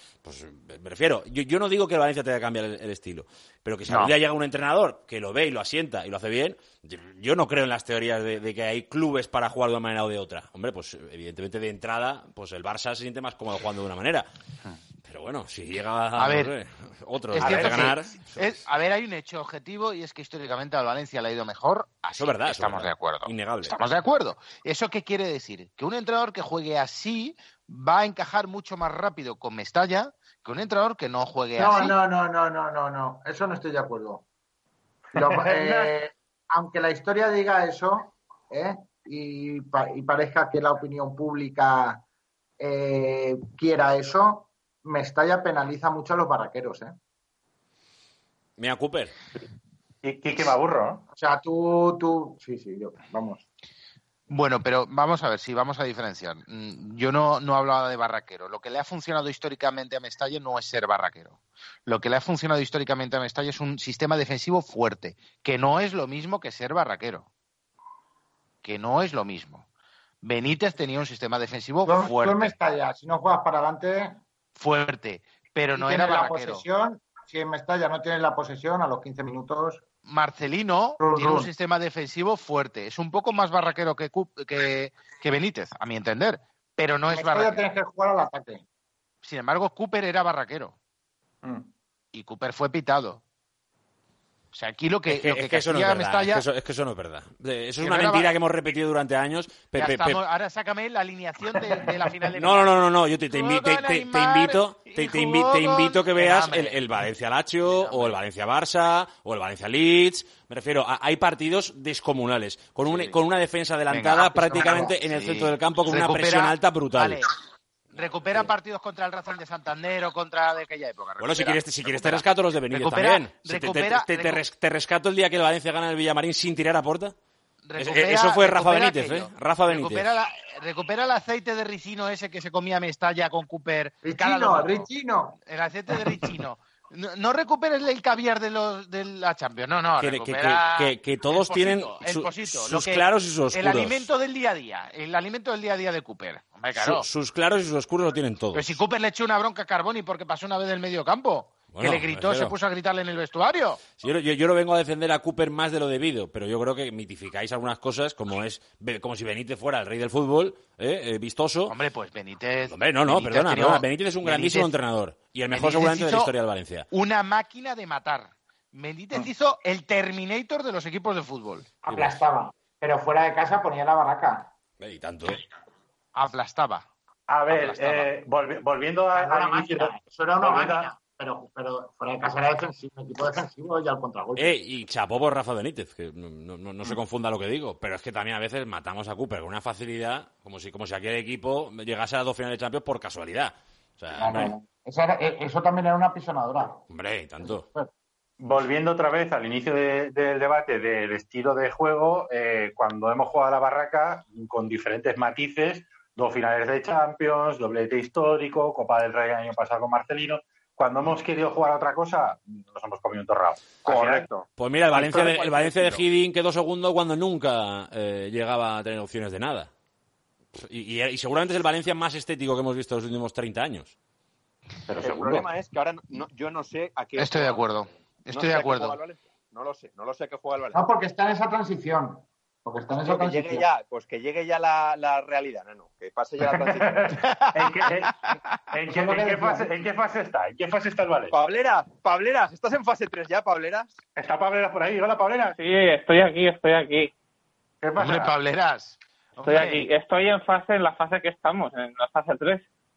Pues me refiero, yo, yo, no digo que el Valencia tenga que cambiar el, el estilo, pero que si no. algún día llega un entrenador que lo ve y lo asienta y lo hace bien, yo no creo en las teorías de, de, que hay clubes para jugar de una manera o de otra. Hombre, pues evidentemente de entrada, pues el Barça se siente más cómodo jugando de una manera. Pero bueno, si llega a, no ver, sé, otro es a ganar. Es, a ver, hay un hecho objetivo y es que históricamente al Valencia le ha ido mejor. Así eso es verdad. Estamos de acuerdo. Innegable. Estamos de acuerdo. ¿Eso qué quiere decir? Que un entrenador que juegue así va a encajar mucho más rápido con Mestalla que un entrenador que no juegue no, así. No, no, no, no, no, no. Eso no estoy de acuerdo. Lo, eh, aunque la historia diga eso, ¿eh? y, pa y, parezca que la opinión pública eh, quiera eso, Mestalla penaliza mucho a los barraqueros, ¿eh? Mira, Cooper. Y que me aburro, ¿no? O sea, tú, tú, sí, sí, yo, vamos. Bueno, pero vamos a ver, sí, vamos a diferenciar. Yo no, no hablaba de barraquero. Lo que le ha funcionado históricamente a Mestalla no es ser barraquero. Lo que le ha funcionado históricamente a Mestalla es un sistema defensivo fuerte, que no es lo mismo que ser barraquero. Que no es lo mismo. Benítez tenía un sistema defensivo fuerte. Tú en Mestalla, si no juegas para adelante... Fuerte, pero no era barraquero. La posesión, si en Mestalla no tienes la posesión, a los 15 minutos... Marcelino run, tiene run. un sistema defensivo fuerte. Es un poco más barraquero que, que, que Benítez, a mi entender, pero no es barraquero. tienes que jugar al ataque. Sin embargo, Cooper era barraquero. Mm. Y Cooper fue pitado. O sea, aquí lo que, es que, lo que, es que eso no es verdad. Mestalla... Es, que eso, es que eso no es verdad. Eso es una mentira era... que hemos repetido durante años. Pe, pe, estamos, ahora sácame la alineación de, de la final de No, no, no, no, no. Yo te, te, invi te, te invito, te, invi te, invito que veas el, el Valencia Lazio o el Valencia Barça o el Valencia Leeds. Me refiero, a, hay partidos descomunales con, un, con una defensa adelantada Venga, prácticamente en el centro del campo con Recupera, una presión alta brutal. Vale recupera partidos contra el Racing de Santander o contra de aquella época. Recupera, bueno, si quieres, si quieres te rescato los de Benítez recupera, también. Recupera, te, te, te, res, te, rescato el día que el Valencia gana el Villamarín sin tirar a puerta. Recupera, Eso fue Rafa Benítez, aquello. ¿eh? Rafa Benítez. Recupera, la, recupera, el aceite de ricino ese que se comía Mestalla con Cooper. Richino, Richino. El aceite de ricino. No, no, recuperes el caviar de los de la Champions, no, no. Que, recupera que, que, que todos tienen posito, su, posito, sus claros y sus oscuros. El alimento del día a día, el alimento del día a día de Cooper. Hombre, claro. Su, sus claros y sus oscuros lo tienen todos. Pero si Cooper le echó una bronca a Carboni porque pasó una vez del medio campo. Bueno, que le gritó, se puso a gritarle en el vestuario. Sí, yo, yo, yo, no vengo a defender a Cooper más de lo debido, pero yo creo que mitificáis algunas cosas, como es como si Benítez fuera el rey del fútbol, ¿eh? Eh, vistoso. Hombre, pues Benítez. Hombre, no, no, Benítez perdona, creó, perdona, Benítez es un grandísimo Benítez, entrenador y el mejor Benítez seguramente de la historia del Valencia. Una máquina de matar. Benítez hizo el Terminator de los equipos de fútbol. Aplastaba. Pero fuera de casa ponía la barraca. Eh, Y tanto. Aplastaba. A ver, eh, volvi- volviendo a- al inicio. máquina, eso era una máquina. Pero, pero fuera de casa era defensivo, un equipo defensivo y al contragolpe. Eh, y chapó por Rafa Benítez, que no, no- no se confunda lo que digo, pero es que también a veces matamos a Cooper con una facilidad, como si, como si aquel equipo llegase a las dos finales de Champions por casualidad. O sea, No, no, hombre, no. Eso, era- eh, eso también era una pisonadora. hombre, y tanto. Volviendo otra vez al inicio de- del debate del estilo de juego, eh, cuando hemos jugado a la barraca con diferentes matices, dos finales de Champions, doblete histórico, Copa del Rey el año pasado con Marcelino, cuando hemos querido jugar a otra cosa, nos hemos comido un torrado. Correcto. Pues mira, el Valencia de, el Valencia de. Hiddink quedó segundo cuando nunca eh, llegaba a tener opciones de nada. Y, y- y seguramente es el Valencia más estético que hemos visto en los últimos 30 años. pero El problema es que ahora no- yo no sé a qué. Estoy de acuerdo. no Estoy sé de acuerdo. No lo sé, no lo sé a qué juega el Valencia. No, porque está en esa transición. Porque está en esa que llegue ya, pues que llegue ya la, la realidad, no, no, que pase ya la transición. ¿En qué, en- en qué- en fase, en qué fase está? ¿En qué fase está el Valencia? Pableras, Pableras, ¿estás en fase 3 ya, Pableras? ¿Está Pableras por ahí? Hola, Pableras. Sí, estoy aquí, estoy aquí. ¿Qué pasa? Hombre, Pableras. Estoy aquí. Estoy en fase, en la fase que estamos, en la fase 3.